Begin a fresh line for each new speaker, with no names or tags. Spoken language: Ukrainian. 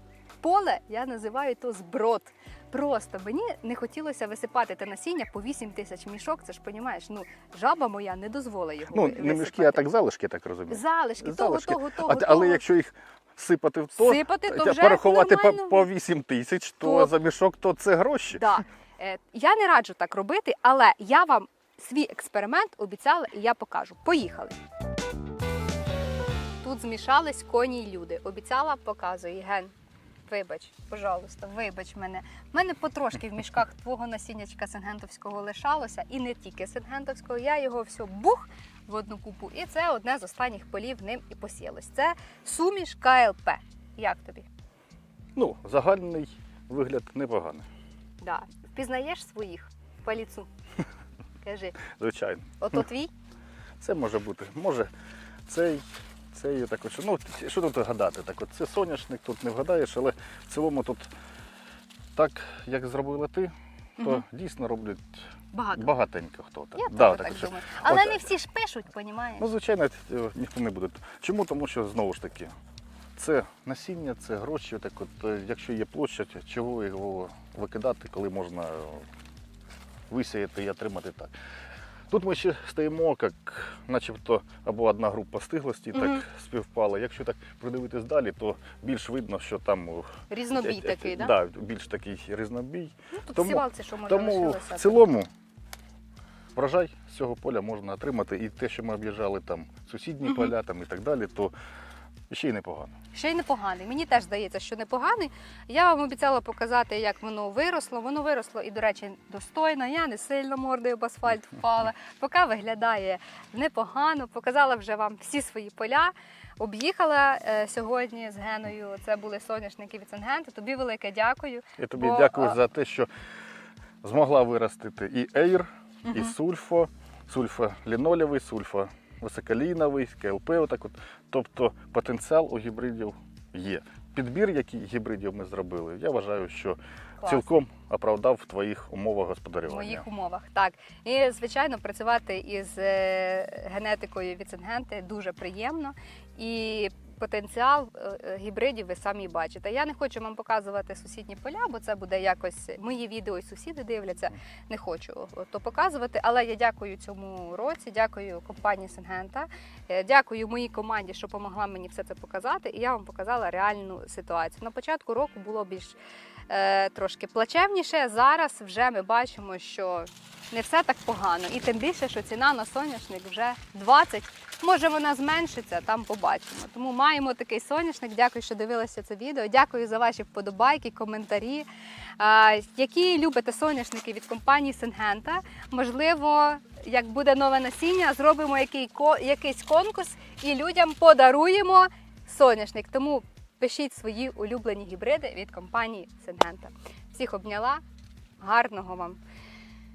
поле, я називаю то зброд. Просто мені не хотілося висипати те насіння по 8 тисяч мішок. Це ж понімаєш, ну жаба моя не дозволить його.
Ну,
ви-
не мішки, а так залишки, так розумію.
залишки,
Залишки.
того, того, того.
А,
того.
але якщо їх сипати в то,
Сипати, то вже
порахувати по,
нормально.
по 8 тисяч, то,
То-
за мішок то це гроші.
Да. Е, Я не раджу так робити, але я вам свій експеримент обіцяла і я покажу. Поїхали. Тут змішались коні й люди. Обіцяла, показую. Ген, вибач, пожалуйста, вибач мене. У мене потрошки в мішках твого насіннячка сингентовського лишалося, і не тільки сингентовського. Я його все бух в одну купу. І це одне з останніх полів ним і посіялось. Це суміш КЛП. Як тобі?
Ну, загальний вигляд непоганий,
Да. Впізнаєш своїх по ліцу? Кажи,
звичайно.
ото твій?
Це може бути. Може цей, цей так от, ну, що тут гадати? Так от, це соняшник, тут не вгадаєш, але в цілому тут так, як зробила ти, то
Мгм.
дійсно роблять
Багато.
багатенько хто так.
Я
Да,
теж так
що-
думаю. Але
От,
не всі ж пишуть, понімаєш?
Ну, звичайно, е, ніхто не буде. Чому? Тому що знову ж таки, це насіння, це гроші. Так от, е, якщо є площа, чого його викидати, коли можна е, висіяти і отримати так. Тут ми ще стоїмо, як начебто або одна група стиглості
Мгм.
так співпала. Якщо так придивитись далі, то більш видно, що там е,
Різнобій
е, е,
такий, да?
да, більш такий різнобій.
Ну, тут
тому-
сівалці, що може
Тому в цілому врожай з цього поля можна отримати. І те, що ми об'їжджали там сусідні
Мгм.
поля там, і так далі, то ще й непогано.
Ще й непоганий. Мені теж здається, що непоганий. Я вам обіцяла показати, як воно виросло. Воно виросло і, до речі, достойно. Я не сильно мордою об асфальт впала. Поки виглядає непогано. Показала вже вам всі свої поля. Об'їхала е, сьогодні з Геною. Це були соняшники від Сенгента. Тобі велике дякую.
Я тобі
Бо,
дякую
а-
за те, що змогла виростити і ейр, і сульфо, сульфо лінолевий, сульфо високоліновий, КЛП. Отак от. Тобто потенціал у гібридів є. Підбір, який гібридів ми зробили, я вважаю, що
Клас.
цілком оправдав в твоїх умовах
В
господарювання.
моїх умовах. Так. І, звичайно, працювати із е, генетикою від дуже приємно. І потенціал е, е, гібридів ви самі бачите. Я не хочу вам показувати сусідні поля, бо це буде якось мої відео і сусіди дивляться. Не хочу то показувати, але я дякую цьому році, дякую компанії Сингента, е, дякую моїй команді, що допомогла мені все це показати. І я вам показала реальну ситуацію. На початку року було більш е, трошки плачевніше. Зараз вже ми бачимо, що не все так погано. І тим більше, що ціна на соняшник вже 20. Може вона зменшиться, там побачимо. Тому маємо такий соняшник. Дякую, що дивилися це відео. Дякую за ваші вподобайки, коментарі. Які любите соняшники від компанії Сингента. Можливо, як буде нове насіння, зробимо який, якийсь конкурс і людям подаруємо соняшник. Тому пишіть свої улюблені гібриди від компанії Сингента. Всіх обняла. Гарного вам,